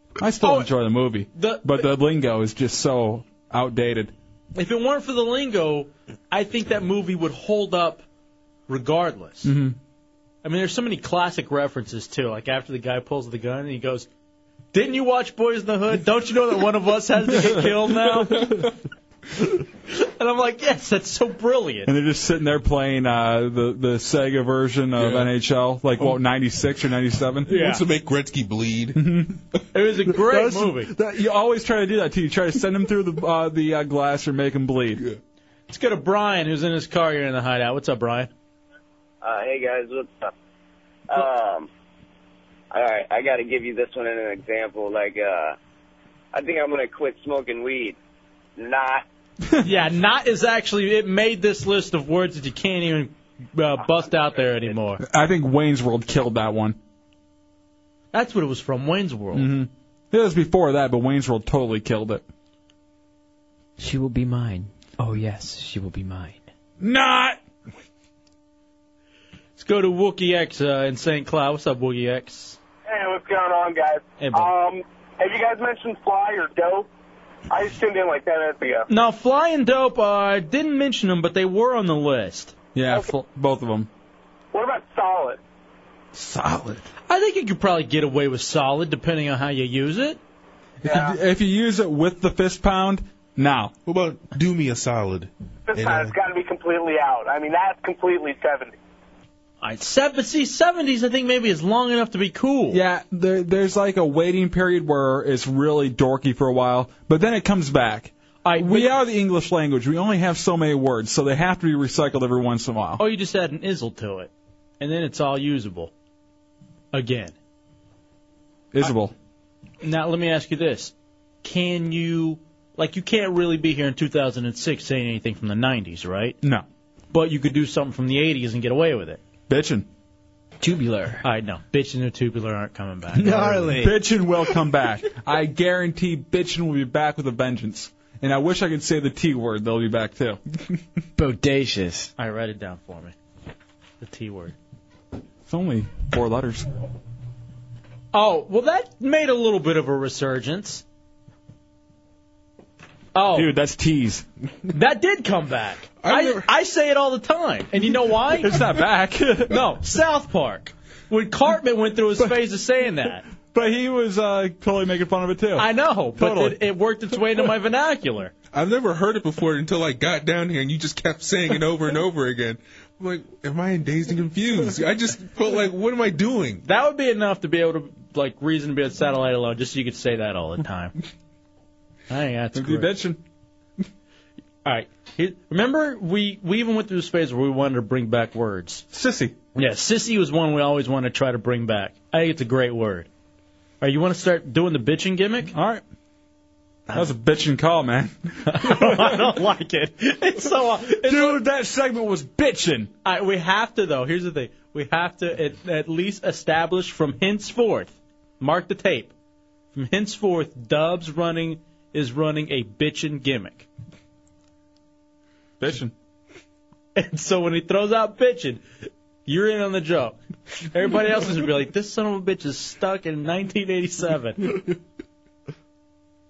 I still enjoy the movie. but Oh, the lingo is just so outdated. If it weren't for the lingo, I think that movie would hold up regardless. Mm-hmm. I mean, there's so many classic references too. Like after the guy pulls the gun and he goes, "Didn't you watch Boys in the Hood? Don't you know that one of us has to get killed now?" and I'm like, "Yes, that's so brilliant." And they're just sitting there playing uh, the the Sega version of NHL, like what ninety six or ninety seven. He wants to make Gretzky bleed. It was a great That's- movie. That, you always try to do that too. You try to send him through the uh, the uh, glass or make him bleed. Let's go to Brian, who's in his car. You're in the hideout. What's up, Brian? Uh, hey guys, what's up? Um, all right, I got to give you this one as an example. Like, uh, I think I'm gonna quit smoking weed. Not yeah, not is actually it made this list of words that you can't even uh, bust out there anymore. I think Wayne's World killed that one. That's what it was from Wayne's World. hmm It was before that, but Wayne's World totally killed it. She will be mine. Oh yes, she will be mine. Not. Let's go to Wookie X uh, in St. Cloud. What's up, Wookie X? Hey, what's going on, guys? Hey, bud. um, Have you guys mentioned fly or dope? I just tuned in like 10 minutes ago. Now, Fly and Dope, uh, I didn't mention them, but they were on the list. Yeah, fl- both of them. What about solid? Solid. I think you could probably get away with solid, depending on how you use it. If, you, if you use it with the fist pound, now. What about do me a solid? This time it's got to be completely out. I mean, that's completely 70. All right, se- but see, 70s I think maybe is long enough to be cool. Yeah, there, there's like a waiting period where it's really dorky for a while, but then it comes back. we are the English language. We only have so many words, so they have to be recycled every once in a while. Or you just add an izzle to it, and then it's all usable. Again. Isable. Now, let me ask you this. Can you, like, you can't really be here in 2006 saying anything from the 90s, right? No. But you could do something from the 80s and get away with it. Bitchin'. Tubular. I know. Bitchin' and tubular aren't coming back. Bitchin' will come back. I guarantee Bitchin' will be back with a vengeance. And I wish I could say the T word. They'll be back too. Bodacious. I write it down for me. The T word. It's only four letters. Oh, well, that made a little bit of a resurgence. Oh. Dude, that's tease. That did come back. I, I say it all the time. And you know why? It's not back. no, South Park. When Cartman went through his phase of saying that. But he was uh, totally making fun of it too. I know, but Totally. it, it worked its way into my vernacular. I've never heard it before until I got down here and you just kept saying it over and over again. I'm like, am I in dazed and confused? I just felt like, what am I doing? That would be enough to be able to, like, reason to be on satellite alone, just so you could say that all the time. I think that's Maybe great. All right. Here, remember, we, we even went through this phase where we wanted to bring back words. Sissy. Yeah, sissy was one we always wanted to try to bring back. I think it's a great word. All right, you want to start doing the bitching gimmick? All right. That was a bitchin' call, man. I don't like it. It's so. It's Dude, that segment was bitching. I, we have to though. Here's the thing: we have to at, at least establish from henceforth. Mark the tape. From henceforth, Dubs running is running a bitchin' gimmick. Bitchin'. And so when he throws out bitchin', you're in on the joke. Everybody else is gonna be like, "This son of a bitch is stuck in 1987."